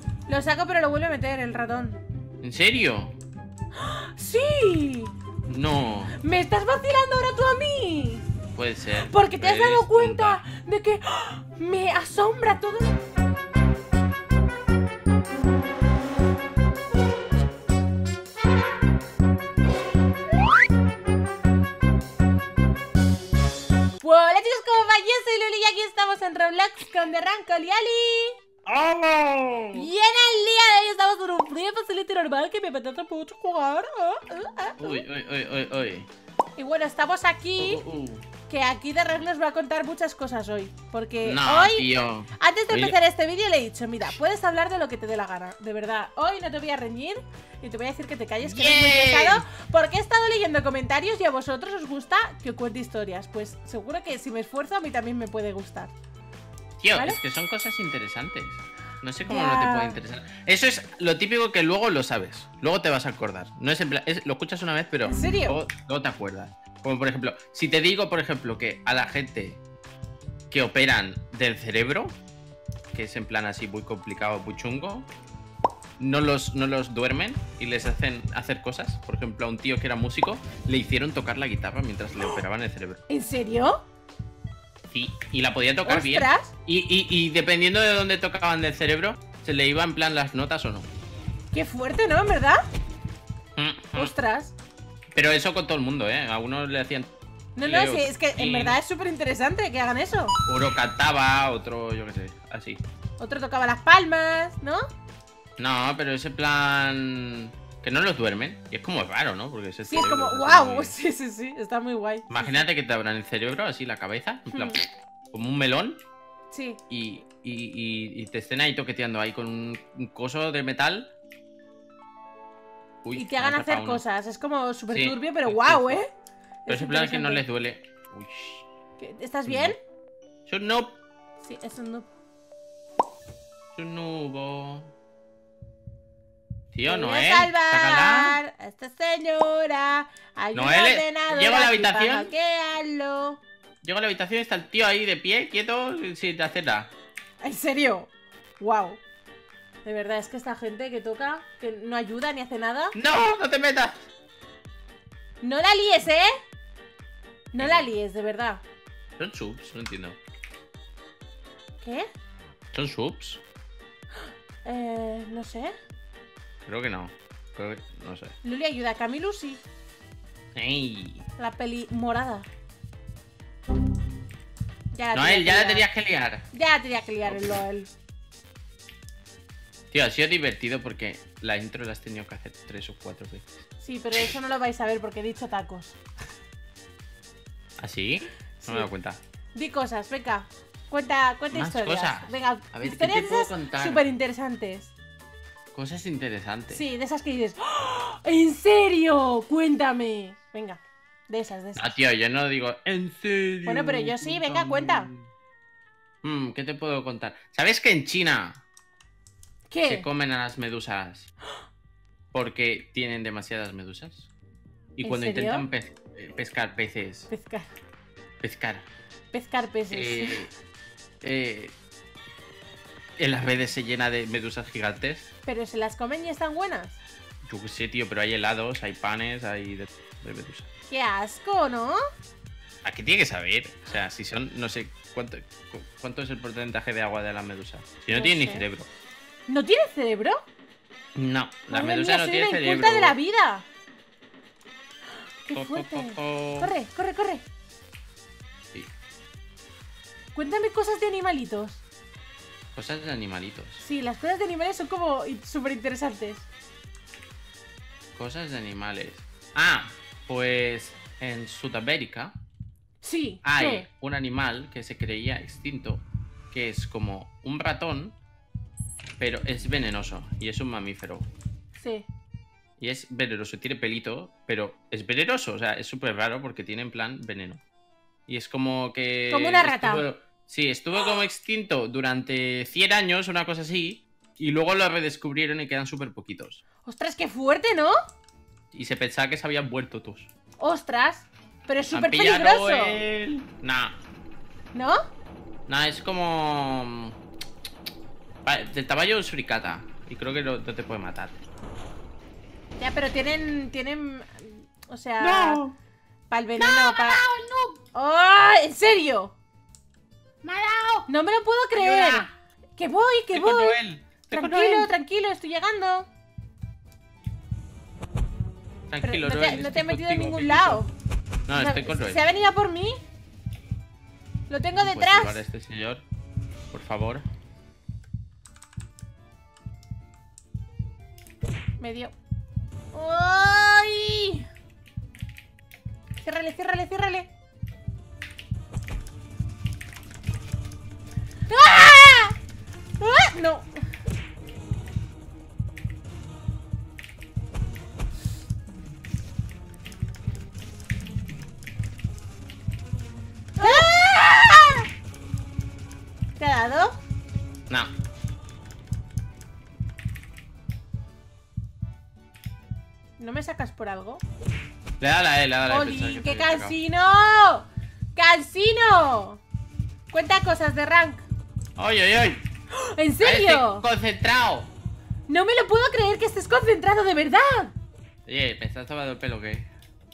Lo saco, pero lo vuelve a meter el ratón. ¿En serio? ¡Sí! No, ¡Me estás vacilando ahora tú a mí! puede ser. Porque te has dado cuenta de que ¡ah! me asombra todo. Hola chicos, ¿cómo va? Yo soy Luli y aquí estamos en Roblox con The y ¡Hola! Y en el día de hoy estamos en un frío facility normal que me apetece mucho jugar. ah, ah, ah. Uy, uy, uy, uy, uy. Y bueno, estamos aquí, Uh, uh. que aquí The Rank nos va a contar muchas cosas hoy. Porque No, hoy tío. Antes de empezar este vídeo le he dicho, mira, puedes hablar de lo que te dé la gana, de verdad. Hoy no te voy a reñir y te voy a decir que te calles, que eres muy Bien. pesado, porque he estado leyendo comentarios y a vosotros os gusta que cuente historias. Pues seguro que si me esfuerzo a mí también me puede gustar. Tío, ¿Vale? es que son cosas interesantes. No sé cómo no te puede interesar. Eso es lo típico que luego lo sabes. Luego te vas a acordar. No es en plan. es- lo escuchas una vez, pero. ¿En serio? Luego, luego te acuerdas. Como por ejemplo, si te digo, por ejemplo, que a la gente que operan del cerebro, que es en plan así muy complicado, muy chungo, no los, no los duermen y les hacen hacer cosas. Por ejemplo, a un tío que era músico, le hicieron tocar la guitarra mientras le operaban el cerebro. ¿En serio? Y la podía tocar bien. ¡Ostras! Y, y- y dependiendo de dónde tocaban del cerebro, se le iba en plan las notas o no. ¡Qué fuerte, ¿no? ¿En verdad? Mm, mm. ¡Ostras! Pero eso con todo el mundo, ¿eh? A uno le hacían. No, no, sí, es que en verdad es súper interesante que hagan eso. Uno cantaba, otro, yo qué sé, así. Otro tocaba las palmas, ¿no? No, pero ese plan. Que no los duermen. Y es como raro, ¿no? Porque ese Sí, es como, wow, muy- sí, sí, sí, está muy guay. Imagínate que te abran el cerebro, así la cabeza, en plan, Hmm. como un melón, Sí, y, y- y- y te estén ahí toqueteando ahí con un, un coso de metal. Uy, y te hagan hacer uno. cosas. Es como súper Sí, turbio, pero sí, wow. ¿eh? Pero Es ese plan que no les duele. Uy. ¿Qué- ¿Estás bien? Yo no. Sí, es un noob. Yo no. Tío, Voy a Noel. sácala. salvar a esta señora. Hay Noel, un eh, llego a la habitación. Llego a la habitación y está el tío ahí de pie, quieto, sin hacer nada. ¿En serio? Wow. De verdad, es que esta gente que toca, que no ayuda ni hace nada. ¡No! ¡No te metas! No la líes, ¿eh? No la líes, de verdad. Son subs, no entiendo. ¿Qué? ¿Son subs? Eh, no sé. Creo que no. Creo que. No sé. Luli ayuda a Camilu, sí. ¡Ey! La peli morada. Ya la Noel, ya la tenías que liar. Ya la tenía que liar el LOL. Tío, ha sido divertido porque la intro la has tenido que hacer tres o cuatro veces. Sí, pero eso no lo vais a ver porque he dicho tacos. No Sí. me he dado cuenta. Di cosas, venga. Cuenta, cuenta Más historias. cosas. Venga, A ver, ¿qué historias súper interesantes. Cosas interesantes. Sí, de esas que dices, ¡Oh! ¿en serio? Cuéntame. Venga, de esas, de esas. Ah, tío, yo no digo, ¿en serio? Bueno, pero yo sí, venga, cuenta. Mm, ¿Qué te puedo contar? ¿Sabes que en China se ¿Qué? comen a las medusas porque tienen demasiadas medusas? Y ¿En cuando serio? intentan eh, pescar peces, Pescar. pescar, Pescar peces. eh, eh, en las redes se llena de medusas gigantes. Pero se las comen y están buenas. Yo qué sé, tío, pero hay helados, hay panes, hay de, de medusa. Qué asco, ¿no? ¿A qué tiene que saber? O sea, si son, no sé, ¿cuánto, cu- cuánto es el porcentaje de agua de la medusa? Si no, No tiene sé. ni cerebro. ¿No tiene cerebro? No, la medusa no tiene cerebro. inculta de la vida. Qué Co- co- fuerte. co- Corre, corre, corre. Sí, Cuéntame cosas de animalitos. Cosas de animalitos. Sí, las cosas de animales son como súper interesantes. Cosas de animales. Ah, pues en Sudamérica Sí, hay un animal que se creía extinto, que es como un ratón, pero es venenoso y es un mamífero. Sí. Y es venenoso, tiene pelito, pero es venenoso, o sea, es súper raro porque tiene en plan veneno. Y es como que... Como una rata. estuvo- sí, estuvo como extinto durante 100 años, una cosa así, y luego lo redescubrieron y quedan súper poquitos. Ostras, qué fuerte, ¿no? Y se pensaba que se habían muerto todos. Ostras. Pero es súper peligroso. el- Nah, ¿No? nah, es como... Va, Del tamaño de un suricata. Y creo que no, no te puede matar. Ya, pero tienen. tienen. O sea. Para el veneno, para. ¡Oh! ¿En serio? ¡Me ha dado! No me lo puedo creer. Que voy, que Estoy con voy. Noel. Estoy con Tranquilo, Noel. tranquilo, estoy llegando. Pero Tranquilo, no te, Noel, no te he metido en ningún lado. No, estoy con ¿se- Noel. ¿Se ha venido a por mí? Lo tengo ¿Puedes detrás. este señor? Por favor. Me dio. ¡Ay! Ciérrale, ciérrale, ciérrale. No. ¡Ah! ¿Te ha dado? No. ¿No me sacas por algo? Le da la E, le da la E. ¡Qué cansino! ¡Cansino! Cuenta cosas de rank. ¡Oye, oye, oye! ¿En serio? Concentrado! No me lo puedo creer que estés concentrado de verdad. Oye, ¿me estás tomando el pelo o qué?